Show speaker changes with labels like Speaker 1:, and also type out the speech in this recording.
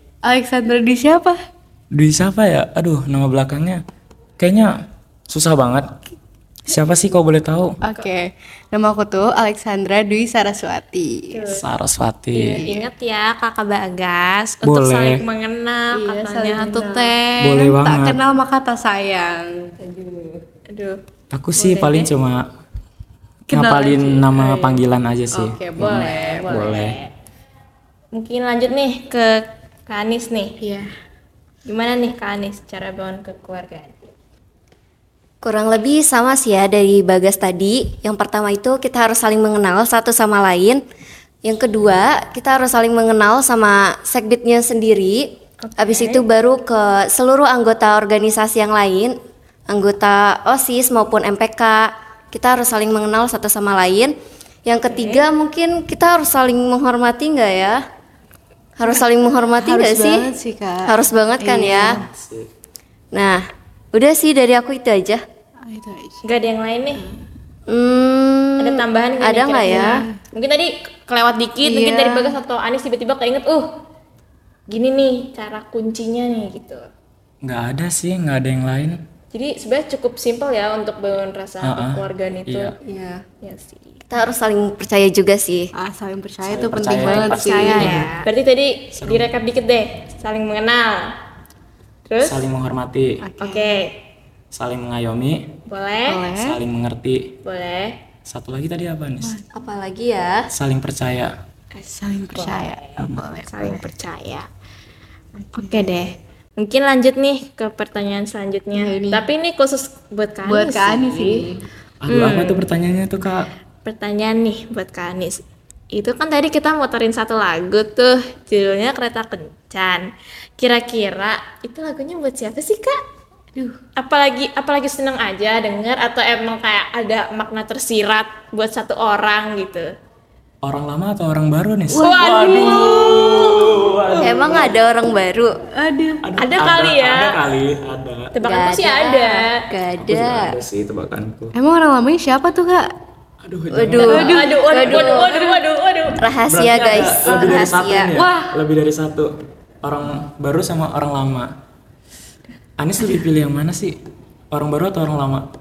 Speaker 1: Alexander di siapa?
Speaker 2: Dwi siapa ya? Aduh, nama belakangnya kayaknya susah banget. Siapa sih kau boleh tahu?
Speaker 1: Oke, nama aku tuh Alexandra Dwi Saraswati.
Speaker 2: Saraswati.
Speaker 3: Ingat ya kakak Bagas untuk
Speaker 2: Boleh.
Speaker 3: saling mengenal katanya tuh teh.
Speaker 2: Boleh
Speaker 1: Tak
Speaker 2: banget.
Speaker 1: Iya, kenal maka tak sayang.
Speaker 3: Aduh.
Speaker 2: Aku sih paling cuma ngapalin nama panggilan aja sih.
Speaker 1: Oke, boleh.
Speaker 2: boleh.
Speaker 3: Mungkin lanjut nih ke Kak Anis nih.
Speaker 1: Iya.
Speaker 3: Gimana nih Kak Anis cara bangun kekeluargaan?
Speaker 4: Kurang lebih sama sih ya dari Bagas tadi. Yang pertama itu kita harus saling mengenal satu sama lain. Yang kedua, kita harus saling mengenal sama segbitnya sendiri. Habis itu baru ke seluruh anggota organisasi yang lain, anggota OSIS maupun MPK. Kita harus saling mengenal satu sama lain. Yang ketiga mungkin kita harus saling menghormati enggak ya? Harus saling menghormati enggak sih?
Speaker 1: banget sih, Kak. Iya.
Speaker 4: Harus banget kan ya? Nah, udah sih dari aku itu aja.
Speaker 1: Itu aja.
Speaker 3: Gak ada yang lain nih?
Speaker 4: Hmm,
Speaker 3: Ada tambahan nggak
Speaker 4: ada
Speaker 3: nih
Speaker 4: nggak ya?
Speaker 3: kira-kira? Mungkin tadi kelewat dikit, mungkin
Speaker 1: Iya.
Speaker 3: dari Bagas atau Anis tiba-tiba keinget, uh gini nih cara kuncinya nih gitu.
Speaker 2: Nggak ada sih, nggak ada yang lain.
Speaker 3: Jadi sebenarnya cukup simpel ya untuk bangun
Speaker 2: Ah,
Speaker 3: rasa
Speaker 2: ah.
Speaker 3: kekeluargaan itu.
Speaker 2: Iya.
Speaker 1: Iya.
Speaker 3: Ya sih.
Speaker 4: Kita harus saling percaya juga sih.
Speaker 1: Ah, saling percaya itu penting banget sih.
Speaker 3: Iya. Berarti tadi direkap dikit deh, saling mengenal. Terus?
Speaker 2: Saling menghormati,
Speaker 1: Ah.
Speaker 3: Oke,
Speaker 2: saling mengayomi,
Speaker 3: boleh,
Speaker 1: Boleh.
Speaker 2: saling mengerti.
Speaker 3: boleh.
Speaker 2: Satu lagi tadi apa, Nis?
Speaker 4: Apalagi ya?
Speaker 2: Saling percaya.
Speaker 1: Saling percaya. Boleh.
Speaker 3: Saling percaya. Oke deh. Mungkin lanjut nih ke pertanyaan selanjutnya. Tapi ini khusus buat Kak
Speaker 1: Buat
Speaker 3: Anis
Speaker 1: Kak Ani sih.
Speaker 2: Aduh,
Speaker 1: Hmm.
Speaker 2: apa tuh pertanyaannya tuh, Kak?
Speaker 3: Pertanyaan nih buat Kak Anis. Itu kan tadi kita muterin satu lagu tuh, judulnya Kereta Kencan. Kira-kira itu lagunya buat siapa sih, Kak? Aduh. Apalagi apalagi seneng aja denger atau emang kayak ada makna tersirat buat satu orang gitu.
Speaker 2: Orang lama atau orang baru, Nis?
Speaker 4: Emang ada orang baru?
Speaker 2: Aduh,
Speaker 3: Ada kali ya.
Speaker 2: Ada kali, ada.
Speaker 3: Tebakanku sih ada.
Speaker 4: Gak
Speaker 2: Aku
Speaker 4: ada.
Speaker 2: juga ada sih tebakanku.
Speaker 1: Emang orang lamanya siapa tuh, Kak?
Speaker 2: Aduh,
Speaker 4: Waduh,
Speaker 3: Aduh, aduh, waduh, waduh, waduh, waduh, waduh.
Speaker 4: rahasia guys,
Speaker 2: lebih dari satu
Speaker 4: rahasia.
Speaker 2: nih ya? Wah. Lebih dari satu. Orang baru sama orang lama. Anies lebih pilih yang mana sih? Orang baru atau orang lama?